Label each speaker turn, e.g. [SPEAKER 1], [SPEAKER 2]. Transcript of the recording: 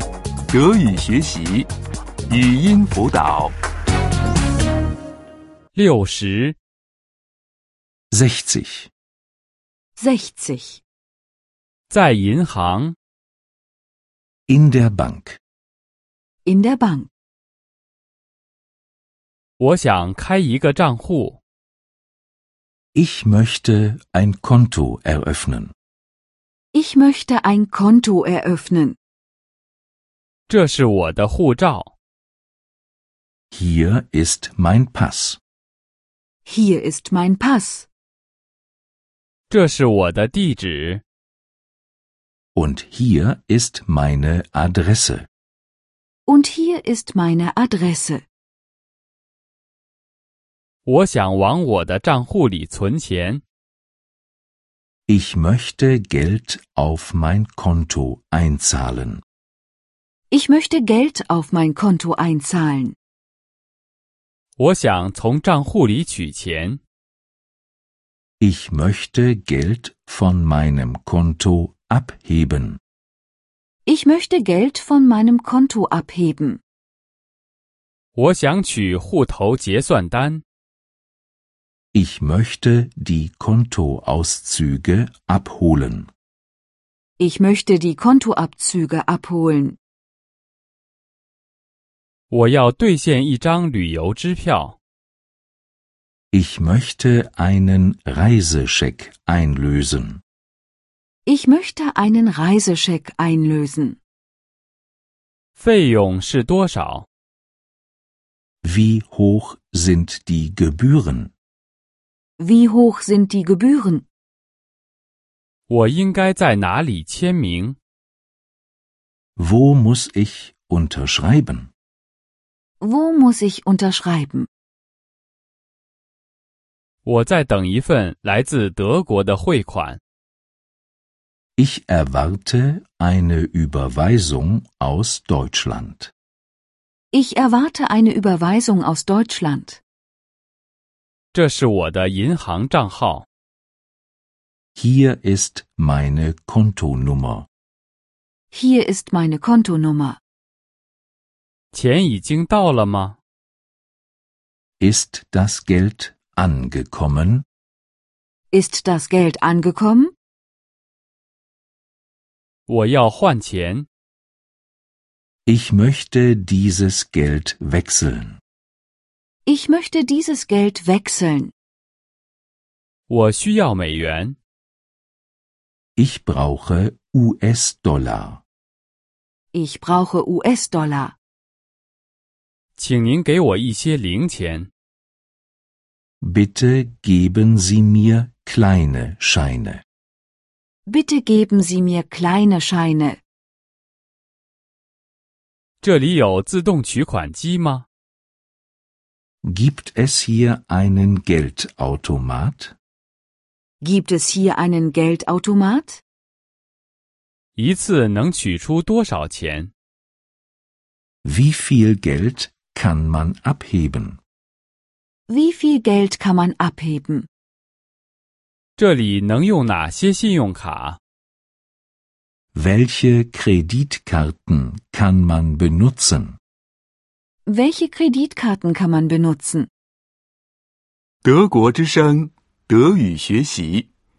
[SPEAKER 1] 德语学习，语音辅导。
[SPEAKER 2] 六十，
[SPEAKER 3] 60.
[SPEAKER 4] 60.
[SPEAKER 2] 在银行，
[SPEAKER 3] In der Bank.
[SPEAKER 4] In der Bank.
[SPEAKER 2] 我想开一个账户，
[SPEAKER 3] Ich möchte ein Konto eröffnen.
[SPEAKER 4] Ich möchte ein Konto eröffnen.
[SPEAKER 2] 这是我的护照。
[SPEAKER 3] Hier ist mein Pass.
[SPEAKER 4] Hier ist mein Pass.
[SPEAKER 2] 这是我的地址，
[SPEAKER 3] Und hier ist meine Adresse.
[SPEAKER 4] Und hier ist meine Adresse.
[SPEAKER 2] 我想往我的账户里存钱。
[SPEAKER 3] Ich möchte Geld auf mein Konto einzahlen.
[SPEAKER 4] Ich möchte Geld auf mein Konto einzahlen.
[SPEAKER 2] 我想从账户里取钱。
[SPEAKER 3] Ich möchte Geld von meinem Konto abheben.
[SPEAKER 4] Ich möchte Geld von meinem Konto abheben.
[SPEAKER 2] 我想取户头结算单。
[SPEAKER 3] Ich möchte die Kontoauszüge abholen.
[SPEAKER 4] Ich möchte die Kontoabzüge abholen.
[SPEAKER 2] 我要兑现一张旅游支票。
[SPEAKER 3] Ich möchte einen Reisescheck einlösen.
[SPEAKER 4] Ich möchte einen Reisescheck einlösen.
[SPEAKER 2] 费用是多少？
[SPEAKER 3] Wie hoch sind die Gebühren?
[SPEAKER 4] Wie hoch sind die Gebühren?
[SPEAKER 2] 我应该在哪里签名？
[SPEAKER 3] Wo muss ich unterschreiben?
[SPEAKER 4] Wo muss ich unterschreiben?
[SPEAKER 2] 我在等一份来自德国的汇款。
[SPEAKER 3] Ich erwarte eine Überweisung aus Deutschland.
[SPEAKER 4] Ich erwarte eine Überweisung aus Deutschland.
[SPEAKER 2] 这是我的银行账号。
[SPEAKER 3] Hier ist meine Kontonummer.
[SPEAKER 4] Hier ist meine Kontonummer.
[SPEAKER 2] 钱已经到了吗？
[SPEAKER 3] Ist das Geld angekommen?
[SPEAKER 4] Ist das Geld angekommen?
[SPEAKER 2] 我要换钱。
[SPEAKER 3] Ich möchte dieses Geld wechseln.
[SPEAKER 4] Ich möchte dieses Geld wechseln.
[SPEAKER 2] 我需要美元。
[SPEAKER 3] Ich brauche US-Dollar.
[SPEAKER 4] Ich brauche US-Dollar.
[SPEAKER 2] 请您给我一些零钱。
[SPEAKER 3] Bitte geben Sie mir kleine Scheine.
[SPEAKER 4] Bitte geben Sie mir kleine Scheine.
[SPEAKER 2] 这里有自动取款机吗？
[SPEAKER 3] Gibt es hier einen Geldautomat?
[SPEAKER 4] Gibt es hier einen Geldautomat?
[SPEAKER 2] 一次能取出多少钱？
[SPEAKER 3] Wie viel Geld kann man abheben?
[SPEAKER 4] Wie viel Geld kann man abheben?
[SPEAKER 2] 这里能用哪些信用卡？
[SPEAKER 3] Welche Kreditkarten kann man benutzen?
[SPEAKER 4] Welche Kreditkarten kann man benutzen?
[SPEAKER 1] 德国之声，德语学习，